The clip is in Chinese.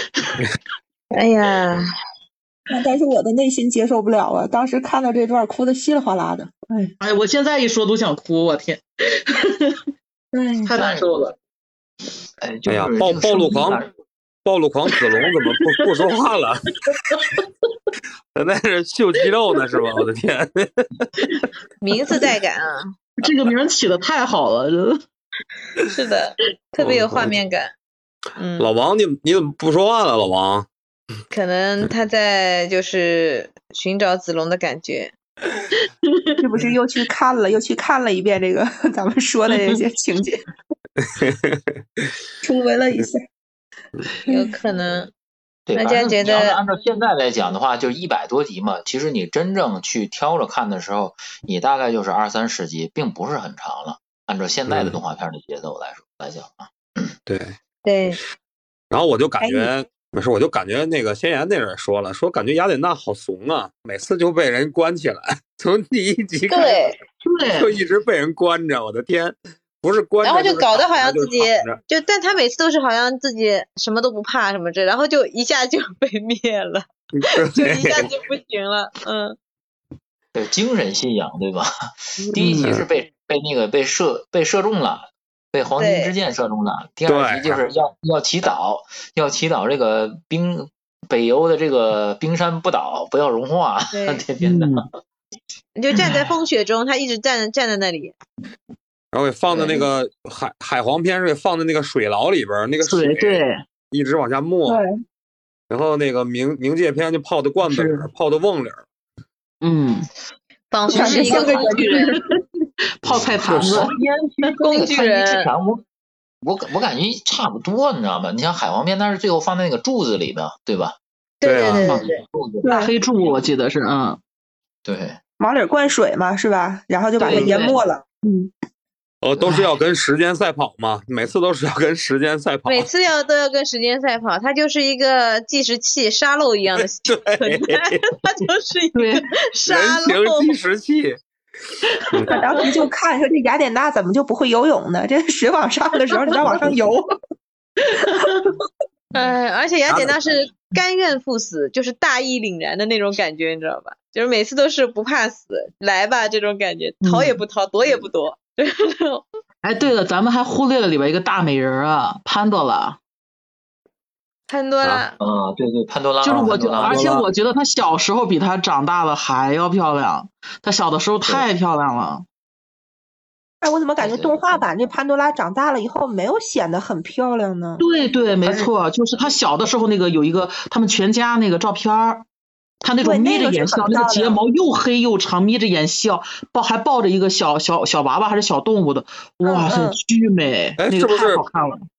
哎呀，但是我的内心接受不了啊！当时看到这段，哭的稀里哗啦的。哎，哎，我现在一说都想哭，我天，对，太难受了。哎，就哎是呀这，暴个暴露生命狂啊，暴露狂子龙怎么 不不说话了？ 在那是秀肌肉呢是吧？我的 天，名字带感啊，这个名儿起的太好了，真的是的，特别有画面感。嗯，老王你你怎么不说话了？老王，可能他在就是寻找子龙的感觉。是不是又去看了，又去看了一遍这个 咱们说的这些情节，重温了一下。嗯有可能，对，大反家正觉你要是得按照现在来讲的话，就是一百多集嘛。其实你真正去挑着看的时候，你大概就是二三十集，并不是很长了。按照现嗯在的动画片的节奏来说来讲啊，对，对，然后我就感哎觉没事，我就感觉那个仙岩那人说了，说感觉雅典娜好怂啊，每次就被人关起来， 从第一集开始对，就对，嗯一直被人关着，我的天，不是关着，然后就是搞得躺着好像就是自己躺着就，但他每次都是好像自己什么都不怕什么这，然后就一下就被灭了，就一下就不行了，嗯，对精神信仰，对吧？第一集嗯是被被那个被射被射中了，被黄金对之箭射中了。第二对集就是要要祈祷，要祈祷这个冰北欧的这个冰山不倒，不要融化。 对天天嗯的，就站在风雪中，他一直站站在那里，然后给放在那个海海皇片是给放在那个水牢里边儿，那个对对，一直往下没，对，然后那个冥冥界片就泡到罐子里儿，泡到瓮里儿，嗯，仿佛感觉是一个像个工具人， 泡菜坛就是子，那工个具太极之人，墙，我我感我感觉差不多，你知道吗？你像海王片，它是最后放在那个柱子里的，对吧？对对啊对对对对，柱子里对黑柱我记得是，嗯，对，往里儿灌水嘛，是吧？然后就把它对淹对没了。嗯，呃，都是要跟时间赛跑嘛，每次都是要跟时间赛跑，每次要都要跟时间赛跑，他就是一个计时器沙漏一样 的存在，他就是一对个沙人形漏，计时器。嗯我当时就看说这雅典娜怎么就不会游泳呢？这水往上的时候，你再往上游。嗯，而且雅哪典里娜是甘愿赴死，就是大义凛然的那种感觉，你知道吧？就是每次都是不怕死，来吧这种感觉，逃也不逃，躲也不躲。哎，对了，咱们还忽略了里边一个大美人儿啊，潘多拉，潘多拉啊，啊，对对，潘多拉，就是我潘觉多得，拉而且多拉我觉得她小时候比她长大了还要漂亮，她小的时候太漂亮了。哎，我怎么感觉对对动画对版这潘多拉长大了以后没有显得很漂亮呢？对对，没错，就是他小的时候那个有一个他们全家那个照片儿，他那对种那眯着个是眼很笑，那个漂睫亮毛又黑又长，眯着眼笑，抱还抱着一个小小小娃娃还是小动物的，哇塞，嗯巨美，哎那是个不太是好看了。